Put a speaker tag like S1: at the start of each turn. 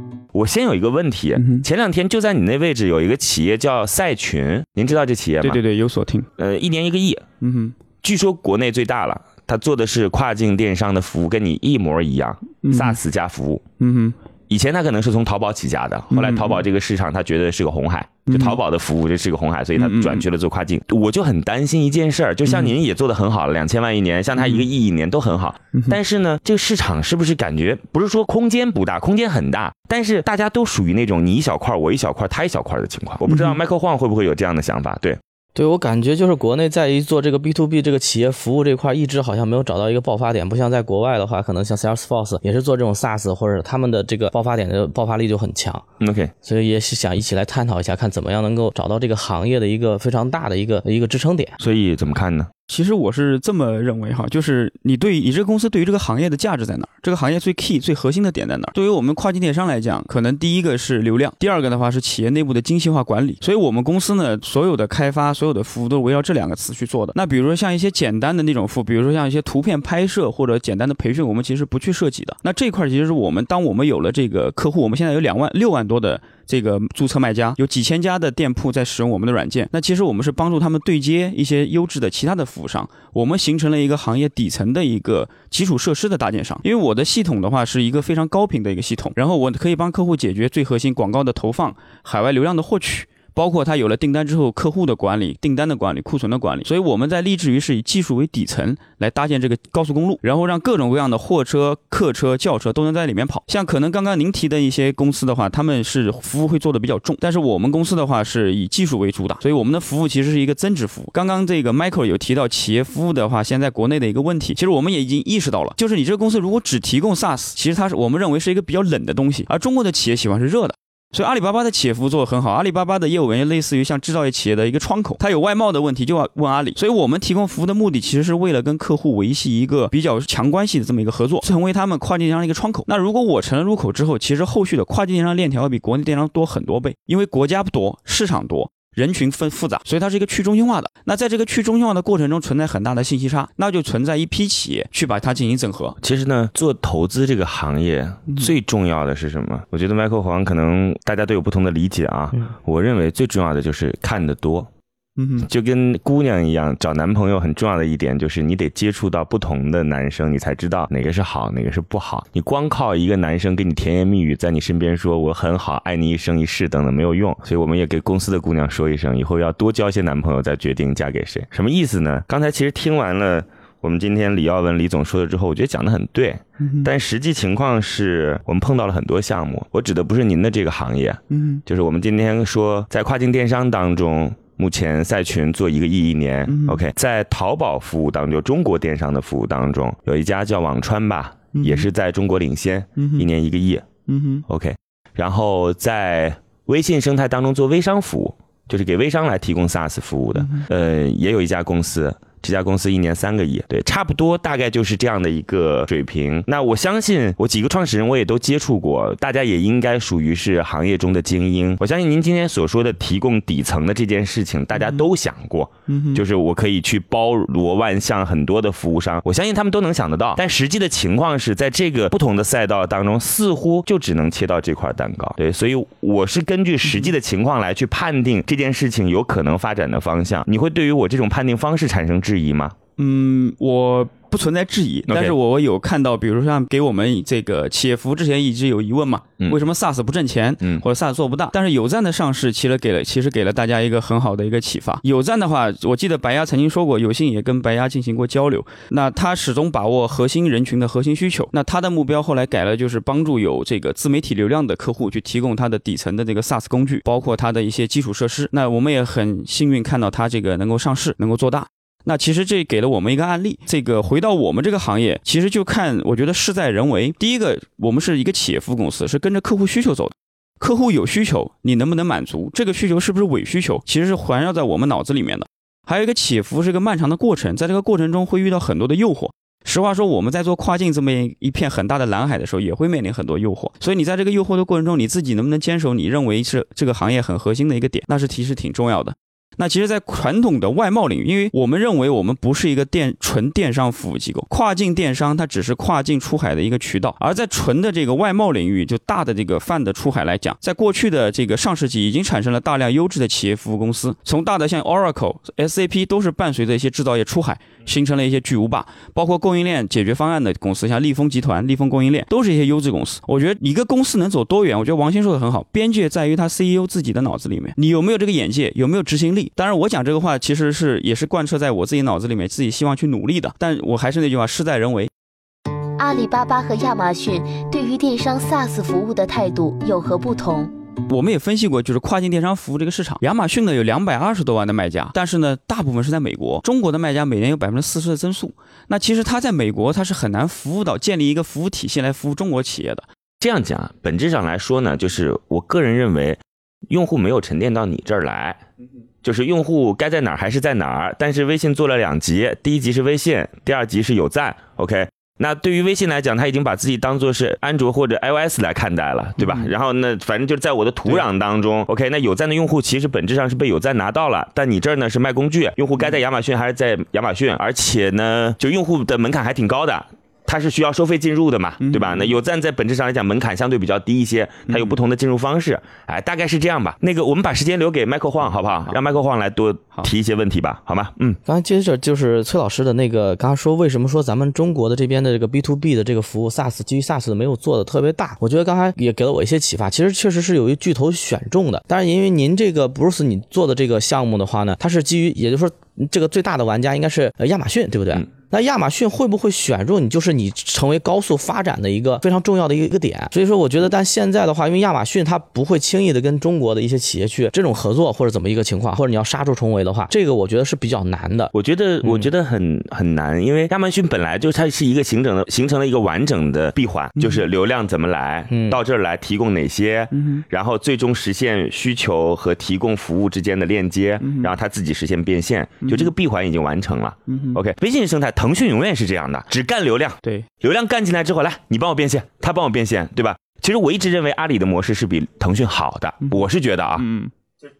S1: 我先有一个问题，前两天就在你那位置有一个企业叫赛群，您知道这企业吗？
S2: 对对对，有所听。
S1: 呃，一年一个亿，嗯哼，据说国内最大了。他做的是跨境电商的服务，跟你一模一样，SaaS 加服务。嗯哼，以前他可能是从淘宝起家的，后来淘宝这个市场他觉得是个红海，就淘宝的服务这是个红海，所以他转去了做跨境。我就很担心一件事儿，就像您也做的很好了，两千万一年，像他一个亿一年都很好，但是呢，这个市场是不是感觉不是说空间不大，空间很大，但是大家都属于那种你一小块我一小块他一小块的情况。我不知道 Michael Huang 会不会有这样的想法？对。
S3: 对我感觉就是国内在于做这个 B to B 这个企业服务这块，一直好像没有找到一个爆发点，不像在国外的话，可能像 Salesforce 也是做这种 SaaS，或者他们的这个爆发点的爆发力就很强。
S1: OK，
S3: 所以也是想一起来探讨一下，看怎么样能够找到这个行业的一个非常大的一个一个支撑点。
S1: 所以怎么看呢？
S2: 其实我是这么认为哈，就是你对你这个公司对于这个行业的价值在哪儿？这个行业最 key 最核心的点在哪儿？对于我们跨境电商来讲，可能第一个是流量，第二个的话是企业内部的精细化管理。所以我们公司呢，所有的开发、所有的服务都是围绕这两个词去做的。那比如说像一些简单的那种服务，比如说像一些图片拍摄或者简单的培训，我们其实不去设计的。那这块其实是我们当我们有了这个客户，我们现在有两万六万多的。这个注册卖家有几千家的店铺在使用我们的软件，那其实我们是帮助他们对接一些优质的其他的服务商，我们形成了一个行业底层的一个基础设施的搭建商。因为我的系统的话是一个非常高频的一个系统，然后我可以帮客户解决最核心广告的投放、海外流量的获取。包括他有了订单之后，客户的管理、订单的管理、库存的管理，所以我们在立志于是以技术为底层来搭建这个高速公路，然后让各种各样的货车、客车、轿车都能在里面跑。像可能刚刚您提的一些公司的话，他们是服务会做的比较重，但是我们公司的话是以技术为主打，所以我们的服务其实是一个增值服务。刚刚这个 Michael 有提到企业服务的话，现在国内的一个问题，其实我们也已经意识到了，就是你这个公司如果只提供 SaaS，其实它是我们认为是一个比较冷的东西，而中国的企业喜欢是热的。所以阿里巴巴的企业服务做得很好，阿里巴巴的业务员类似于像制造业企业的一个窗口，它有外贸的问题就要问阿里。所以我们提供服务的目的其实是为了跟客户维系一个比较强关系的这么一个合作，成为他们跨境电商的一个窗口。那如果我成了入口之后，其实后续的跨境电商链条要比国内电商多很多倍，因为国家不多，市场多。人群分复杂，所以它是一个去中心化的。那在这个去中心化的过程中，存在很大的信息差，那就存在一批企业去把它进行整合。
S1: 其实呢，做投资这个行业最重要的是什么？我觉得 Michael 黄可能大家都有不同的理解啊。我认为最重要的就是看得多。
S2: 嗯，
S1: 就跟姑娘一样，找男朋友很重要的一点就是你得接触到不同的男生，你才知道哪个是好，哪个是不好。你光靠一个男生给你甜言蜜语，在你身边说我很好，爱你一生一世等等没有用。所以我们也给公司的姑娘说一声，以后要多交些男朋友，再决定嫁给谁。什么意思呢？刚才其实听完了我们今天李耀文李总说的之后，我觉得讲的很对，但实际情况是我们碰到了很多项目。我指的不是您的这个行业，
S2: 嗯，
S1: 就是我们今天说在跨境电商当中。目前赛群做一个亿一年，OK，在淘宝服务当中，中国电商的服务当中，有一家叫网川吧，也是在中国领先，一年一个亿，
S2: 嗯哼
S1: ，OK，然后在微信生态当中做微商服务，就是给微商来提供 SaaS 服务的，呃，也有一家公司。这家公司一年三个亿，对，差不多大概就是这样的一个水平。那我相信我几个创始人我也都接触过，大家也应该属于是行业中的精英。我相信您今天所说的提供底层的这件事情，大家都想过，就是我可以去包罗万象很多的服务商，我相信他们都能想得到。但实际的情况是在这个不同的赛道当中，似乎就只能切到这块蛋糕。对，所以我是根据实际的情况来去判定这件事情有可能发展的方向。你会对于我这种判定方式产生？质疑吗？
S2: 嗯，我。不存在质疑，但是我有看到，比如像给我们这个企业服务之前一直有疑问嘛，为什么 SaaS 不挣钱，嗯或者 SaaS 做不大？但是有赞的上市其实给了，其实给了大家一个很好的一个启发。有赞的话，我记得白鸭曾经说过，有幸也跟白鸭进行过交流。那他始终把握核心人群的核心需求。那他的目标后来改了，就是帮助有这个自媒体流量的客户去提供他的底层的这个 SaaS 工具，包括他的一些基础设施。那我们也很幸运看到他这个能够上市，能够做大。那其实这给了我们一个案例。这个回到我们这个行业，其实就看，我觉得事在人为。第一个，我们是一个企业服务公司，是跟着客户需求走的。客户有需求，你能不能满足？这个需求是不是伪需求？其实是环绕在我们脑子里面的。还有一个企业服务是一个漫长的过程，在这个过程中会遇到很多的诱惑。实话说，我们在做跨境这么一片很大的蓝海的时候，也会面临很多诱惑。所以你在这个诱惑的过程中，你自己能不能坚守你认为是这个行业很核心的一个点，那是其实挺重要的。那其实，在传统的外贸领域，因为我们认为我们不是一个电纯电商服务机构，跨境电商它只是跨境出海的一个渠道。而在纯的这个外贸领域，就大的这个泛的出海来讲，在过去的这个上世纪，已经产生了大量优质的企业服务公司，从大的像 Oracle、SAP 都是伴随着一些制造业出海。形成了一些巨无霸，包括供应链解决方案的公司，像立丰集团、立丰供应链，都是一些优质公司。我觉得一个公司能走多远，我觉得王鑫说的很好，边界在于他 CEO 自己的脑子里面，你有没有这个眼界，有没有执行力。当然，我讲这个话其实是也是贯彻在我自己脑子里面，自己希望去努力的。但我还是那句话，事在人为。
S4: 阿里巴巴和亚马逊对于电商 SaaS 服务的态度有何不同？
S2: 我们也分析过，就是跨境电商服务这个市场，亚马逊呢有两百二十多万的卖家，但是呢，大部分是在美国。中国的卖家每年有百分之四十的增速，那其实它在美国它是很难服务到建立一个服务体系来服务中国企业的。
S1: 这样讲，本质上来说呢，就是我个人认为，用户没有沉淀到你这儿来，就是用户该在哪儿还是在哪儿。但是微信做了两级，第一级是微信，第二级是有赞，OK。那对于微信来讲，他已经把自己当做是安卓或者 iOS 来看待了，对吧？然后那，反正就是在我的土壤当中，OK。那有赞的用户其实本质上是被有赞拿到了，但你这儿呢是卖工具，用户该在亚马逊还是在亚马逊，而且呢，就用户的门槛还挺高的。它是需要收费进入的嘛，对吧？那有赞在本质上来讲门槛相对比较低一些，它有不同的进入方式，哎，大概是这样吧。那个我们把时间留给麦克晃，好不好？让麦克晃来多提一些问题吧，好吗？嗯。
S3: 刚才接着就是崔老师的那个，刚刚说为什么说咱们中国的这边的这个 B to B 的这个服务 SaaS 基于 SaaS 没有做的特别大？我觉得刚才也给了我一些启发。其实确实是有一巨头选中的，但是因为您这个 Bruce 你做的这个项目的话呢，它是基于，也就是说这个最大的玩家应该是亚马逊，对不对？那亚马逊会不会选中你，就是你成为高速发展的一个非常重要的一个一个点？所以说，我觉得，但现在的话，因为亚马逊它不会轻易的跟中国的一些企业去这种合作或者怎么一个情况，或者你要杀出重围的话，这个我觉得是比较难的。
S1: 我觉得，我觉得很很难，因为亚马逊本来就它是一个形成的形成了一个完整的闭环，就是流量怎么来到这儿来提供哪些，然后最终实现需求和提供服务之间的链接，然后它自己实现变现，就这个闭环已经完成了。OK，微信生态，腾讯永远是这样的，只干流量，
S2: 对，
S1: 流量干进来之后，来你帮我变现，他帮我变现，对吧？其实我一直认为阿里的模式是比腾讯好的，我是觉得啊，
S2: 嗯，